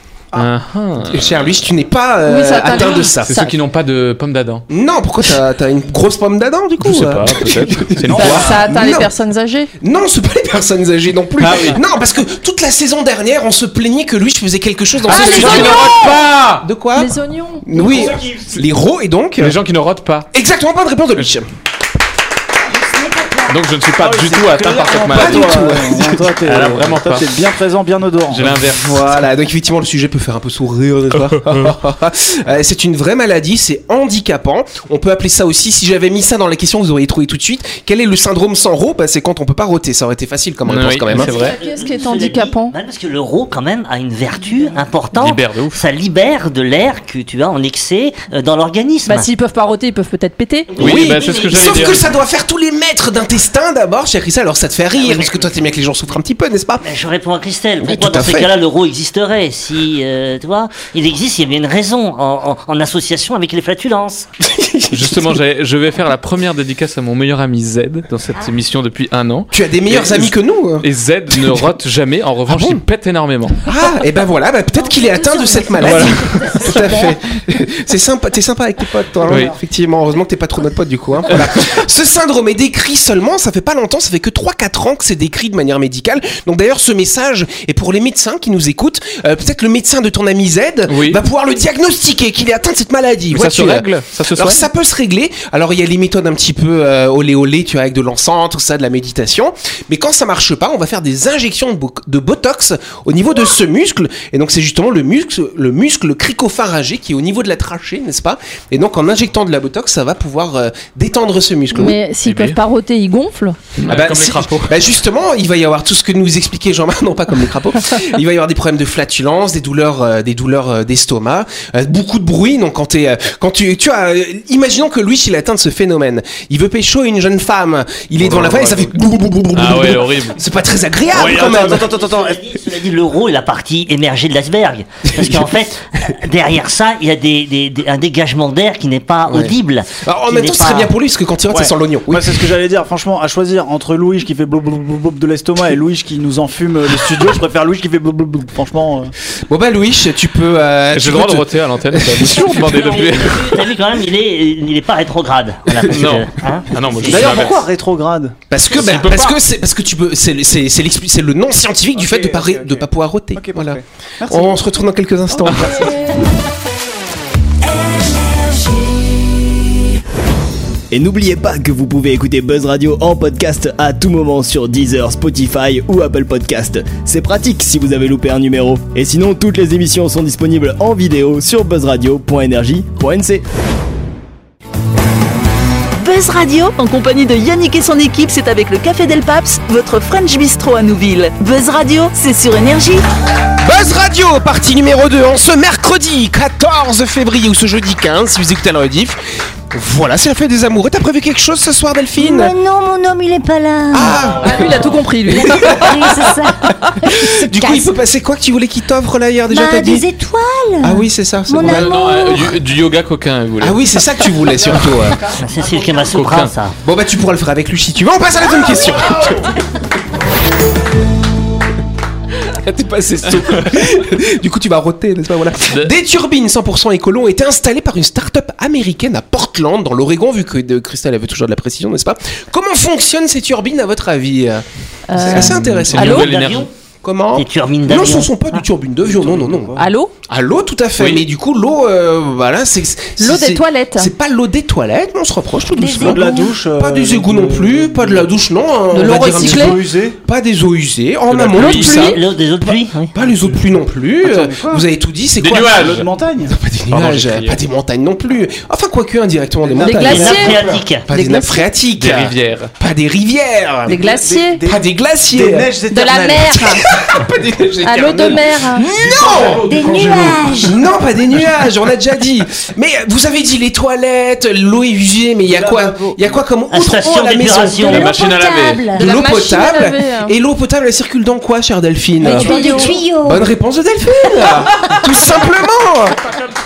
un- un. Cher Louis, tu n'es pas euh, Oui, ça atteint atteint les- de ça. C'est ceux qui n'ont pas de pomme d'Adam. Non, pourquoi t'as t'as une grosse pomme d'Adam du coup euh peut-être. C'est une Bah, poire. ça atteint les Non. personnes âgées. Non, c'est pas les personnes âgées non plus. Ah oui. Non, parce que toute la saison dernière, on se plaignait que Louis faisait quelque chose dans Ah, ses les gens qui ne émissions. rotent pas De quoi Les oignons. Ah. Oui, les rots et donc. Les gens qui ne rotent pas. Exactement pas de réponse de Louis. Donc je ne suis pas du tout atteint par cette Pas du maladie. tout. dis Toi, t'es Elle a vraiment toi, pas. t'es bien présent, bien odorant. J'ai l'inverse. Voilà, donc effectivement, le sujet peut faire un peu sourire, n'est-ce pas Euh, C'est une vraie maladie, c'est handicapant. On peut appeler ça aussi, si j'avais mis ça dans la question, vous auriez trouvé tout de suite. Quel est le syndrome sans rot bah, C'est quand on peut pas roter, ça aurait été facile comme Oui, réponse quand même. hein. C'est vrai. Qu'est-ce qui est handicapant Ouais, Parce que l'euro, quand même, a une vertu importante. Libère de ouf. Ça libère de l'air que tu as en excès euh, dans l'organisme. Bah s'ils peuvent pas roter ils peuvent peut-être péter. Oui, Oui, bah, c'est ce que j'allais Sauf dire. que ça doit faire tous les mètres d'intestin d'abord, chez Rissa, alors ça te fait rire, parce que toi t'aimes bien que les gens souffrent un petit peu, n'est-ce pas Mais Ben, Je réponds à Christelle. Mais Pourquoi tout à dans ces fait. cas-là l'euro existerait Si, euh, tu vois, il existe, il y a bien une raison en, en- en association avec les flatulences. Justement, j'ai- je vais faire la première dédicace à mon meilleur ami Z dans cette émission depuis un an. Tu as des meilleurs Et- amis que nous hein. Et Z ne rote jamais, en revanche, il pète énormément. Ah, et ben voilà, bah, peut-être qu'il est atteint de cette maladie. Tout à fait. C'est sympa, t'es sympa avec tes potes, toi. hein. Oui. Effectivement, heureusement que t'es pas trop notre pote du coup. hein. Voilà. ce syndrome est décrit seulement, ça fait pas longtemps, ça fait que 3-4 ans que c'est décrit de manière médicale. Donc d'ailleurs, ce message est pour les médecins qui nous écoutent. Euh, peut-être le médecin de ton ami Z Oui. va pouvoir le diagnostiquer qu'il est atteint de cette maladie. Mais ça Vois-tu, se là. règle Ça se Alors soigne ça ça peut se régler. Alors il y a les méthodes un petit peu euh, olé olé, tu vois, avec de l'encens, tout ça, de la méditation. Mais quand ça marche pas, on va faire des injections de, bo- de botox au niveau de ce muscle. Et donc c'est justement le muscle, le muscle cricopharyngé qui est au niveau de la trachée, n'est-ce pas Et donc en injectant de la botox, ça va pouvoir euh, détendre ce muscle. Oui. Mais s'ils Eh bien. peuvent pas roter, ils gonflent. Euh, Ah bah, comme les si- crapauds. bah, justement, il va y avoir tout ce que nous expliquait Jean-Marc, non pas comme les crapauds. Il va y avoir des problèmes de flatulence, des douleurs, euh, des douleurs euh, d'estomac, euh, beaucoup de bruit. Donc quand, t'es, euh, quand tu, tu as, euh, imaginons que Louis il atteint de ce phénomène, il veut pécho une jeune femme, il est devant la femme et ça fait boum, boum, boum, boum, Oh Ah boum, ouais, boum. horrible. C'est pas très agréable Oui, quand même. Attends, attends, attends, attends. Cela dit- Cela dit, l'euro est la partie émergée de l'iceberg. Parce qu'en fait, derrière ça, il y a des, des- des- un dégagement d'air qui n'est pas audible. Alors, en qui même n'est temps, ce serait pas- bien pour lui parce que quand il rentre, ça Ouais. sent l'oignon. Oui. Bah, Moi, c'est ce que j'allais dire. Franchement, à choisir entre Louis qui fait blou blou blou blou de l'estomac et Louis qui nous enfume euh, le studio, je préfère Louis qui fait blou blou blou. Franchement, euh, Bon bah Louis, tu peux. euh, tu J'ai le droit peux de te- roter à l'antenne. ça. J'ai toujours demandé Non, mais depuis. T'as vu quand même, il est, il est pas rétrograde. Voilà, parce que- Non. hein Ah non, moi je suis D'ailleurs, l'inverse. pourquoi rétrograde Parce que Tu bah, peux parce pas. que c'est parce que tu peux c'est le- c'est c'est l'expli- c'est le nom scientifique du Ok, fait de pas ré- ok, ok. de pas pouvoir roter. Ok, voilà. parfait. Merci. On se retrouve dans quelques instants. Euh, Et n'oubliez pas que vous pouvez écouter Buzz Radio en podcast à tout moment sur Deezer, Spotify ou Apple Podcast. C'est pratique si vous avez loupé un numéro. Et sinon, toutes les émissions sont disponibles en vidéo sur buzzradio.energie.nc. Buzz Radio, en compagnie de Yannick et son équipe, c'est avec le Café Del Paps, votre French Bistro à Nouville. Buzz Radio, c'est sur Énergie. Buzz Radio, partie numéro 2, en ce mercredi 14 février ou ce jeudi 15, si vous écoutez à la rediff. Voilà, c'est la fête des amoureux. T'as prévu quelque chose ce soir, Delphine Mais non, mon homme, il est pas là. Ah Ah, lui, il a tout compris, lui. Oui, c'est ça. Du coup, il peut passer quoi que tu voulais qu'il t'offre là hier déjà Bah, t'as dit des étoiles. Ah oui, c'est ça. c'est Mon bon. amour. Non, euh, du- du yoga coquin, vous voulez. Ah oui, c'est ça que tu voulais surtout. ouais. Ça, C'est ce qui m'a Aucun. ça. Bon bah tu pourras le faire avec lui si tu veux. On passe à la deuxième question. T'es passé sous. du coup, tu vas roter, n'est-ce pas voilà. Des turbines 100% écolo ont été installées par une start-up américaine à Portland, dans l'Oregon, vu que de, Christelle avait toujours de la précision, n'est-ce pas Comment fonctionnent ces turbines, à votre avis Euh, C'est assez intéressant. C'est une Allô nouvelle énergie. D'avion Comment Des turbines Non, d'avion. ce ne sont pas des turbines de vieux, non, non, non. Allô À l'eau, tout à fait. Oui. Mais du coup, l'eau, euh, voilà, c'est. c'est- L'eau des c'est- toilettes. C'est pas l'eau des toilettes, mais on se reproche tout doucement. De la douche euh, Pas des égouts non plus, pas de la douche non. hein, on De l'eau va dire un petit recyclée. peu. usée. Pas des eaux usées, en De la amont, pluie. tout ça. L'eau des eaux de pluie oui. Pas les eaux de pluie non plus. Attends, euh, mais quoi vous avez tout dit, c'est Des quoi nuages. L'eau de montagne. Pas des Pardon, nuages, j'ai crié. pas des montagnes non plus. Enfin, quoique indirectement des Des montagnes. Des glaciers. nappes Glacier. phréatiques. Pas des nappes phréatiques. Des rivières. Pas des rivières. Des glaciers des- Pas des glaciers. Des neiges De la éternelles. mer Pas des neiges À l'eau de éternelles. mer Non Des nuages. Non, pas des nuages, on a déjà dit. Mais vous avez dit les toilettes, l'eau est usée, mais il y a quoi Il y a quoi comme La autre eau station à la d'épuration. maison La L'eau machine à laver. potable. de la l'eau machine à potable. laver, hein. Et l'eau potable, elle circule dans quoi, chère Delphine Les Dans des tuyaux. tuyaux. Bonne réponse de Delphine Tout simplement